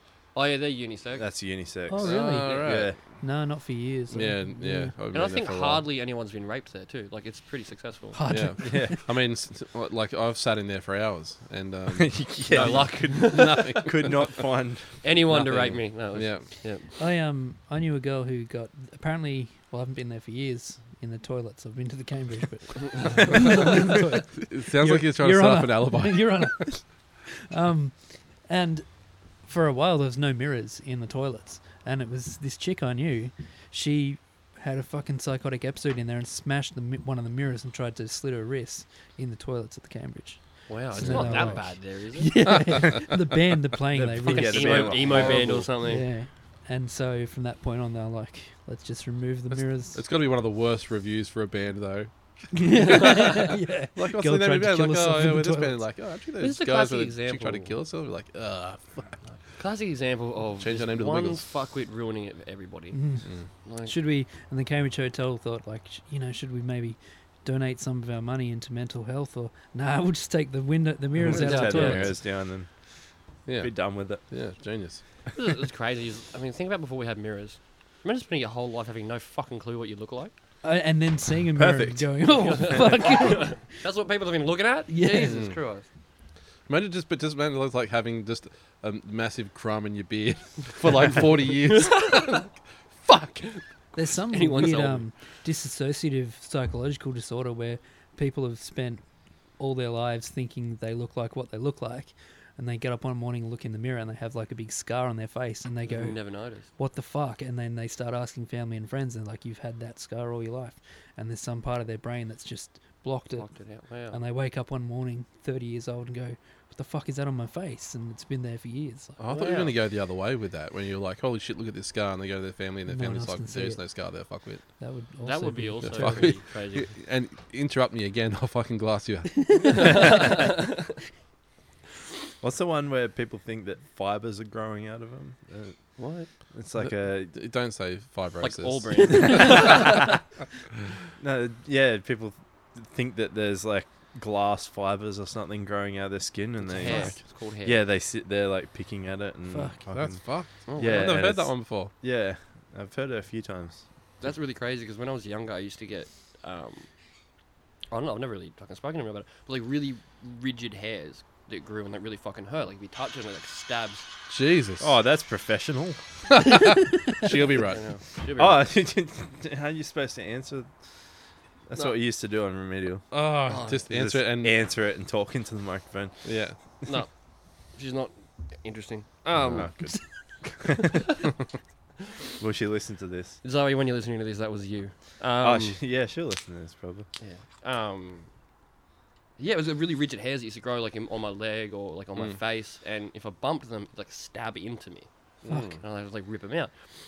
Oh yeah, they're unisex. That's unisex. Oh, really? Ah, right. Yeah. No, not for years. I Yeah, mean, yeah. I've been and I there think for a while. hardly anyone's been raped there too. Like it's pretty successful. Hard to- Yeah, Yeah. I mean, s- like I've sat in there for hours and um, yeah. no luck. nothing. Could not find. Anyone to rape Nothing. me? No. it was- Yeah. yeah. I um I knew a girl who got apparently well I haven't been there for years in the toilets. I've been to the Cambridge, but It sounds like you're trying Your to set Honor. up an alibi. Your Honor. Um, and for a while there was no mirrors in the toilets, and it was this chick I knew. She had a fucking psychotic episode in there and smashed the, mi- one of the mirrors and tried to slit her wrists in the toilets at the Cambridge. Wow, it's So not they're that like- bad there, is it? Yeah, the band they're playing, The they fucking really Yeah, the emo, band were emo band or horrible. something. Yeah. And so from that point on, they're like, let's just remove the mirrors. It's got to be one of the worst reviews for a band though. yeah. Like what's Girl the name of the tried band? to kill Like herself oh, in yeah, the we're this band. toilets. Like oh, actually, This those is a guys classic with a chick tried to example. kill herself. We're like ugh. fuck. Classic example of Change just the name to The one Wiggles. fuckwit ruining it for everybody. Mm. Like, Should we? And the Cambridge Hotel thought, like, sh- you know, should we maybe donate some of our money into mental health? Or nah, we'll just take the window, the mirrors Just out had of the the toilets. mirrors down and Yeah, be done with it. yeah, genius. It's it's crazy. I mean, think about before we had mirrors. Remember spending your whole life having no fucking clue what you look like? Uh, and then seeing a mirror and Perfect. going, oh fuck. That's what people have been looking at? Yeah. Jesus Mm. Christ. Imagine just, but just imagine it's like having just a massive crumb in your beard for like 40 years. Fuck! There's some Anyone's weird old. um, dissociative psychological disorder where people have spent all their lives thinking they look like what they look like, and they get up one morning, look in the mirror, and they have like a big scar on their face, and they go, Never noticed. what the fuck? And then they start asking family and friends, and like, you've had that scar all your life. And there's some part of their brain that's just blocked it. Blocked it out. Wow. And they wake up one morning, 30 years old, and go, what the fuck is that on my face? And it's been there for years. Like, I thought you were Wow. going to go the other way with that when you're like, holy shit, look at this scar. And they go to their family and their No one family's else like, can see there's it. no scar there, fuck with. that would also that would be also Fuck. pretty crazy. And interrupt me again, I'll fucking glass you. What's the one where people think that fibers are growing out of them? Uh, What? it's like a Don't say fibrosis. Like all brands. no, yeah. People think that there's like glass fibers or something growing out of their skin, and they hair. like, It's called hair. yeah, they sit there like picking at it and Fuck. fucking- That's fucked. Oh, Yeah. I've never and heard that it's- one before. yeah. I've heard it a few times. That's really crazy because when I was younger, I used to get, um, I don't know, I've never really fucking spoken to him about it, but like really rigid hairs that grew and that really fucking hurt. Like if you touch it, it like stabs. Jesus. Oh, that's professional. she'll be right. You know. It'll be Oh, how are you supposed to answer? That's No. what we used to do on remedial. Oh, just You answer just it and. answer it and talk into the microphone. Yeah. right. No, she's not interesting. Um, Ah, good. Will she listen to this? Zoe, when you're listening to this, that was you. Um, oh, she, yeah, she'll listen to this probably. yeah. Um, yeah, it was a really rigid hairs that used to grow like in- on my leg or like on my Mm. face, and if I bumped them, it'd, like stab into me, Fuck. and I would like rip them out.